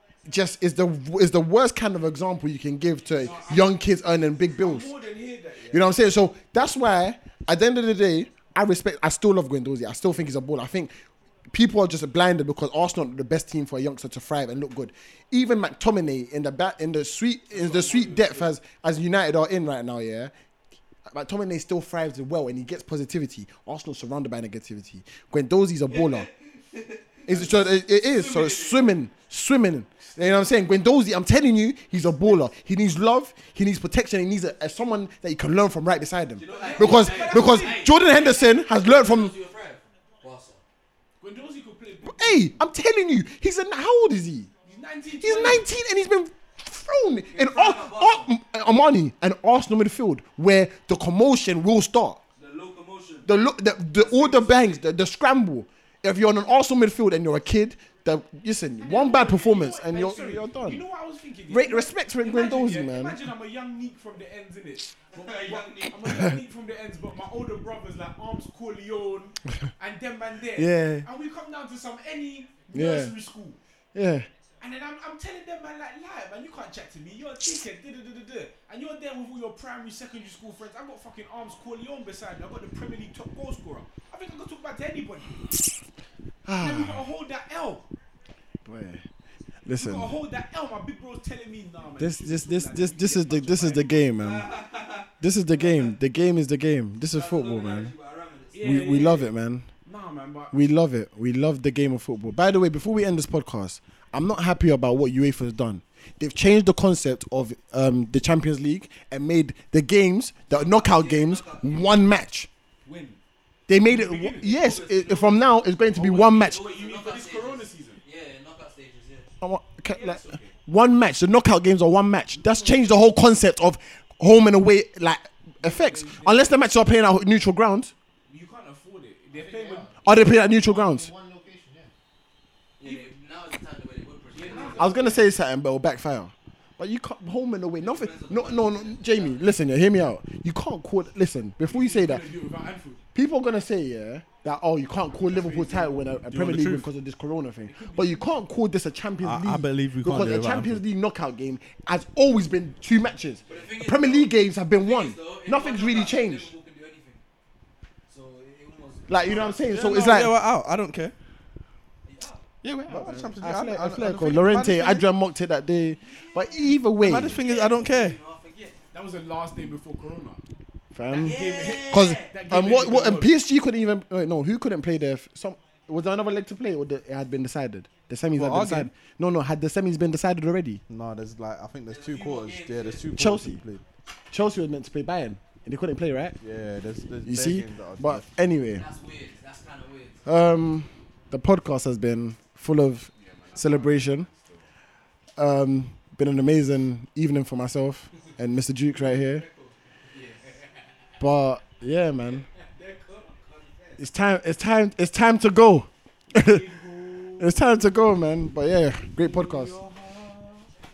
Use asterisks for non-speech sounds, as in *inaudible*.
Just is the is the worst kind of example you can give to young kids earning big bills. More than hear that. You know what I'm saying? So that's why, at the end of the day, I respect. I still love Guendouzi. I still think he's a baller. I think people are just blinded because Arsenal are the best team for a youngster to thrive and look good. Even McTominay in the bat in the sweet in the sweet depth as as United are in right now. Yeah. McTominay still thrives well and he gets positivity. Arsenal surrounded by negativity. Guendouzi's a baller. It's so it, it is so it's swimming, swimming. You know what I'm saying? Guendouzi, I'm telling you, he's a baller. He needs love. He needs protection. He needs a, a- someone that he can learn from right beside him. Because because Jordan Henderson has learned from. Your friend. Barca. Guendouzi could play. big. Hey, I'm telling you, he's an. How old is he? He's 19. He's 20. 19 and he's been thrown in thrown Ar- Ar- at Armani and Arsenal midfield where the commotion will start. The locomotion. the look, the, the all the bangs, the, the scramble. If you're on an Arsenal midfield and you're a kid, the listen, one bad performance and Hey, you're sorry, you're done. You know what I was thinking? Re- respect for Guendouzi, yeah, man. Imagine I'm a young neek from the *laughs* ends, innit? But my- Young neek. I'm a young neek from the ends, but my older brothers like Arms *laughs* Corleone and them man there. Yeah. And we come down to some any Yeah. nursery school. yeah, And then I'm, I'm telling them, man, like, lie, man, you can't chat to me. You're a dickhead, da, da, da, da, da. And you're there with all your primary, secondary school friends. I've got fucking Arms Corleone beside me. I've got the Premier League top goal scorer. I think I could talk back to anybody. Ah. and then we got to hold that L. boy. we got to Listen, hold that L. My big bro's telling me, nah, man. this you this should this talk like this this you get is the punched this by is the game, man. This is the game. The game is the game. This is football, man. We we love it, man. Nah, man, but We love it. We love the game of football. By the way, before we end this podcast, I'm not happy about what UEFA has done. They've changed the concept of um, the Champions League and made the games, the knockout games, one match. win. They made it. wo- Yes, it, from now it's going to be one match. But you mean for this Corona season? Yeah, knockout stages, yeah. I want- ca- like, One match. The knockout games are one match. That's changed the whole concept of home and away like effects. Unless the matches are playing at neutral grounds. You can't afford it. They're playing with. Are they playing at neutral grounds? One location, yeah. Yeah, they- now is the time where they would proceed. I was gonna say something, but it'll backfire. But you can't home and away. Nothing. No, no, no. Jamie, listen. Yeah, hear me out. You can't call. Listen, before you say that, Do it without Anfield. people are gonna say yeah that oh you can't call Liverpool title win a, a Premier League win because of this Corona thing, but you can't call this a Champions League. I believe we can't because do it a without Champions League knockout game has always been two matches. thing is, Premier though- League games have been Thing one. is, though, in Nothing's one really knockout, changed. Liverpool can do anything. So it- it almost- Like you know what I'm saying. so Yeah, it's no, like. yeah, we're out. I don't care. Yeah, we're But, out. man, Champions League. I I don't- feel- I I don't- feel I like don't think- Lorente, But the thing Adrian mocked it that day, but either way, is- but the thing is, I don't care. you know, I forget. That was the last day before Corona. fam. Yeah. Because That um, game what, ended what and on- PSG couldn't even wait, no who couldn't play there? F- Some was there another leg to play or the, it had been decided. The semis had our been decided. game? No, no, had the semis been decided already? No, there's like I think there's two quarters. Yeah, there's two quarters. Chelsea. to play. Chelsea was meant to play Bayern and they couldn't play, right? Yeah, there's there's. You bare see, games that are- but anyway, That's weird. That's kind of weird. um, the podcast has been full of celebration. Um, been an amazing evening for myself and Mr. Duke right here. But yeah, man. It's time. It's time. It's time to go. *laughs* it's time to go, man. But yeah, great podcast.